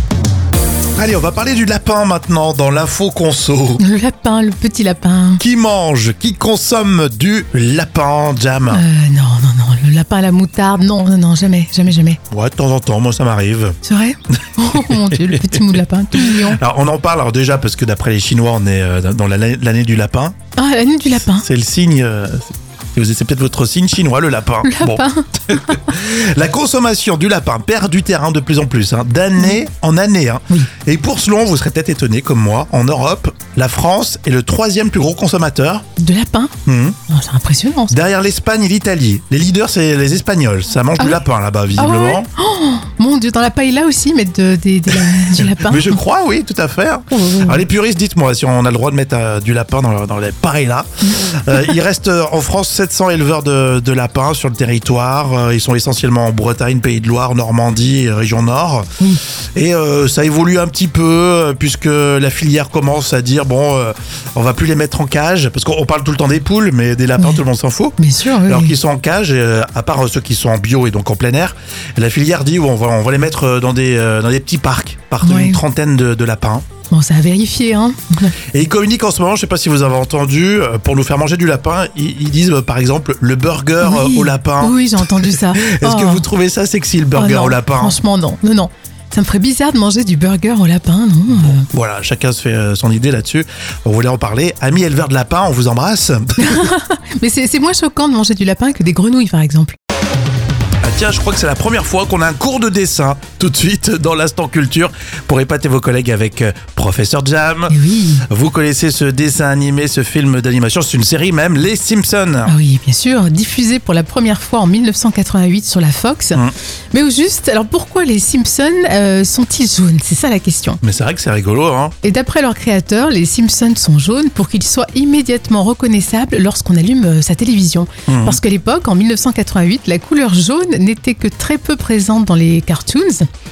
Allez, on va parler du lapin maintenant dans l'info conso. Le lapin, le petit lapin. Qui mange, qui consomme du lapin, Jam Euh, non, non, non, le lapin à la moutarde, non, non, non, jamais, jamais, jamais. Ouais, de temps en temps, moi ça m'arrive. C'est vrai Oh mon dieu, le petit mou de lapin, tout mignon. Alors on en parle alors déjà parce que d'après les Chinois, on est euh, dans la- l'année du lapin. Ah, l'année du lapin. C'est le signe. euh, c'est c'est peut-être votre signe chinois, le lapin. Bon. Lapin. La consommation du lapin perd du terrain de plus en plus, hein, d'année en année. hein. Et pour selon, vous serez peut-être étonné comme moi, en Europe, la France est le troisième plus gros consommateur, De lapin Mhm. Oh, C'est impressionnant. ça. derrière l'Espagne et l'Italie. Les leaders, c'est les Espagnols. Ça mange Ah du ouais lapin là-bas, Ah ouais, visiblement. ouais. Oh, mon dieu, dans la paille là aussi, mettre de, des- des- du lapin. Mais je crois, oui, tout à fait. oui. Alors les puristes, dites-moi si on a le droit de mettre euh, du lapin dans, le- dans les pareilles-là. il reste euh, en France 700 éleveurs de, de lapins sur le territoire. Euh, Ils sont essentiellement en Bretagne, Pays de Loire, Normandie, et région Nord. Et euh, ça évolue un petit peu euh, puisque la filière commence à dire bon, euh, on va plus les mettre en cage parce qu'on on parle tout le temps des poules, mais des lapins, Oui. tout le monde s'en fout. Bien sûr, oui, Alors oui. qu'ils sont en cage, euh, à part euh, ceux qui sont en bio et donc en plein air, la filière dit on va, on va les mettre euh, dans des, euh, dans des petits parcs, parcs d'une Ouais. trentaine de, de lapins. Bon, ça a vérifié, hein. Et ils communiquent en ce moment, je sais pas si vous avez entendu, euh, pour nous faire manger du lapin, ils, ils disent euh, par exemple le burger euh, Oui. au lapin. Oui, j'ai entendu ça. Est-ce que Oh. vous trouvez ça sexy le burger Oh non, au lapin Franchement, non. Non, non. Ça me ferait bizarre de manger du burger au lapin, non Voilà, chacun se fait euh, son idée là-dessus. On voulait en parler. Amis éleveurs de lapin, on vous embrasse. Mais c'est c'est moins choquant de manger du lapin que des grenouilles, par exemple. Ah tiens, je crois que c'est la première fois qu'on a un cours de dessin tout de suite dans l'instant culture pour épater vos collègues avec euh, Professeur Jam. Eh oui. Vous connaissez ce dessin animé, ce film d'animation, c'est une série même, Les Simpsons. Ah oui, bien sûr, diffusé pour la première fois en 1988 sur la Fox. Mm. Mais au juste, alors pourquoi les Simpsons euh, sont-ils jaunes C'est ça la question. Mais c'est vrai que c'est rigolo, hein Et d'après leur créateur, les Simpsons sont jaunes pour qu'ils soient immédiatement reconnaissables lorsqu'on allume euh, sa télévision. Parce qu'à l'époque, en 1988, la couleur jaune n'était que très peu présente dans les cartoons.